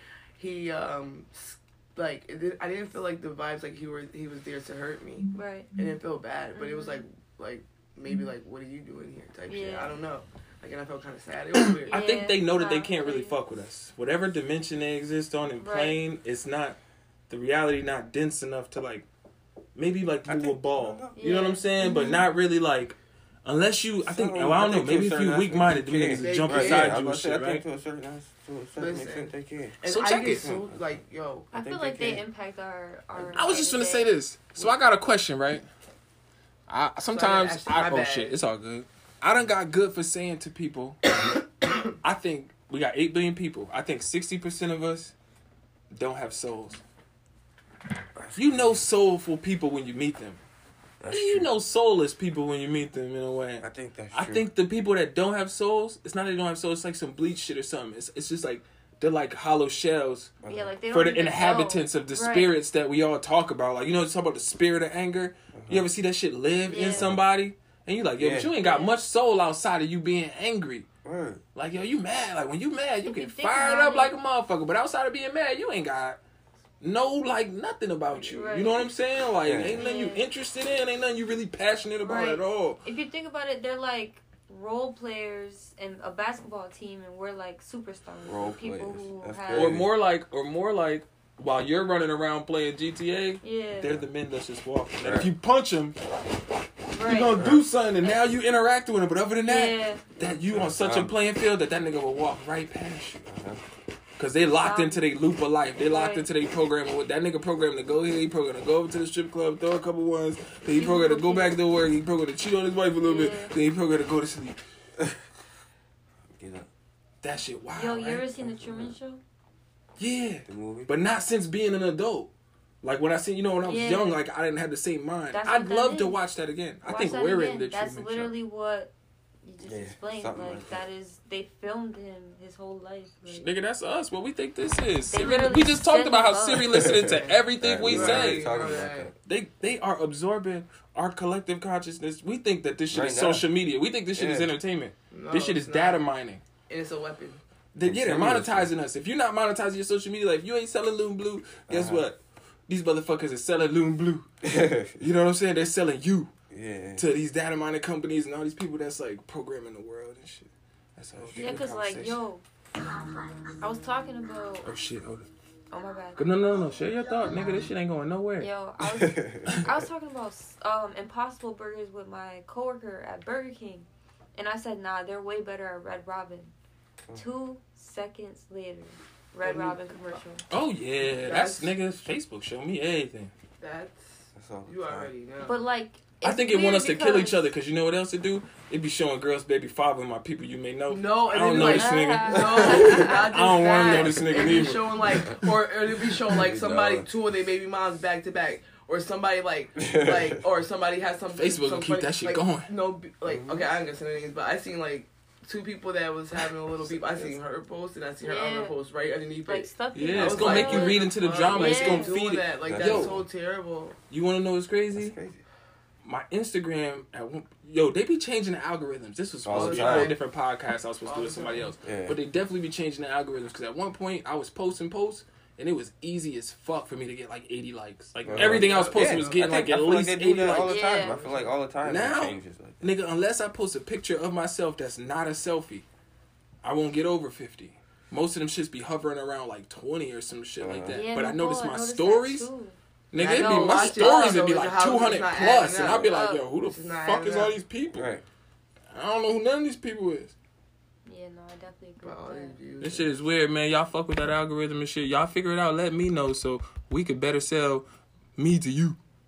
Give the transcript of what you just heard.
he um like it I didn't feel like the vibes like he were he was there to hurt me. right I didn't feel bad, but it was Mhm. like like maybe like what are you doing here type shit. I don't know. Like and I felt kind of sad. It was weird. I think they know that they can't really fuck with us. Whatever dimension they exist on in Right. plane, it's not the reality not dense enough to like maybe like I move a think- ball. You know what I'm Yeah. saying? But mm-hmm. not really like unless you. I think Some- well, I don't know. think to a Maybe if you aspect weak minded, they them can. niggas will They jump can. inside Yeah, I you was and about to shit, I think right? to a certain, to a certain extent they can. And So I check get it. so like yo. i, I feel like they they impact our our I was just gonna say this. So I got a question, right? I sometimes ask you, I my oh bad. shit, it's all good. I done got good for saying to people. I think we got eight billion people. I think sixty percent of us don't have souls. You know soulful people when you meet them. That's you true. know soulless people when you meet them in a way. I think that's true. I true. think the people that don't have souls, it's not that they don't have souls, it's like some bleach shit or something. It's it's just like they're like hollow shells yeah like for the inhabitants know. of the Right. spirits that we all talk about. Like you know, talk about the spirit of anger. You uh-huh. ever see that shit live Yeah. in somebody? And you like, yo, but you ain't got much soul outside of you being angry. Word. Like, yo, you mad. Like when you mad, you If you get fired up like a motherfucker. But outside of being mad, you ain't got no like nothing about you. Right. You know what I'm saying? Like Yeah. ain't nothing you interested in, ain't nothing you really passionate about Right. at all. if you think about it, they're like role players in a basketball team, and we're like superstars. Role people players. who That's have crazy. Or more like or more like while you're running around playing GTA, yeah, they're the men that's just walking. And if you punch them, right. you gonna do something, and now you interact with him. But other than that, yeah, that you on such a Um, playing field that that nigga will walk right past you. Uh-huh. Cause they locked into their loop of life. They locked right. into their program. With that nigga program to go here, he program to go over to the strip club, throw a couple ones. Then he program to go back to work. He program to cheat on his wife a little bit. Then he program to go to sleep. Get up. That shit wild. Yo, you right? ever seen the Truman Show? Yeah, The movie. but not since being an adult. Like when I seen, you know, when I was Yeah. young, like I didn't have the same mind. That's I'd what that love to watch that again. I think we're again. in the truth. That's Truman literally what you just Yeah, explained. Like, like that that. is, they filmed him his whole life. Like, Nigga, that's us. What we think this is. Siri, we just talked about how. Siri listening to everything we Right, say. right. Talking about that. They they are absorbing our collective consciousness. We think that this shit Right is now. social media. We think this shit is entertainment. No, this shit is not. data mining. And it's a weapon. They, yeah, they're Continuously. monetizing us. If you're not monetizing your social media, like if you ain't selling Loon Blue, guess Uh-huh. what? these motherfuckers are selling Loon Blue. You know what I'm saying? They're selling you yeah. to these data mining companies and all these people that's like programming the world and shit. That's how Yeah, cause like yo, I was talking about. Oh shit, hold on. Oh my bad. No, no, no. Share your thought, nigga. This shit ain't going nowhere. Yo, I was I was talking about um Impossible Burgers with my coworker at Burger King, and I said, nah, they're way better at Red Robin. Mm. Two seconds later, Red. Robin commercial. Oh yeah, that's, That's- nigga. Facebook show me everything. That's That's all you time. already know. But like, I think it want us to kill each other because you know what else it do? It be showing girls baby father my people you may know. no, I don't know like this nigga. no, I don't wanna know this nigga It be neither. showing like, or, or it be showing like somebody two of their baby moms back to back, or somebody like like, or somebody has some Facebook some will keep funny- that shit like, going. No, like mm-hmm. okay, I ain't gonna say names, but I seen like two people that was having a little beef. I seen her post and I seen her other post right underneath Like it. stuff. Yeah, it's gonna like, make you read into the fuck? drama. It's gonna doing feed it. that. Like That's that's Yo. so terrible. You want to know what's crazy? Crazy. My Instagram at one, yo, they be changing the algorithms. This was supposed to be a whole different podcast. I was supposed to All do with somebody else, Yeah. but they definitely be changing the algorithms because at one point I was posting posts. And it was easy as fuck for me to get like 80 likes. Like Uh, everything I was posting yeah, was getting I like at I feel least like they 80 do that all the time. Yeah. I feel like all the time Now- it changes like that. Nigga, unless I post a picture of myself that's not a selfie, I won't get over 50. Most of them shits be hovering around like 20 or some shit like that. Yeah, but no I noticed bull, my noticed stories, nigga, it'd be my watch it. stories would be like the house is 200 plus, and. I'd be like, Uh, yo, who the fuck adding is all these people? Right. I don't know who none of these people is. Yeah, no, I definitely agree But with that. This shit is weird, man. Y'all fuck with that algorithm and shit. Y'all figure it out. Let me know so we could better sell me to you.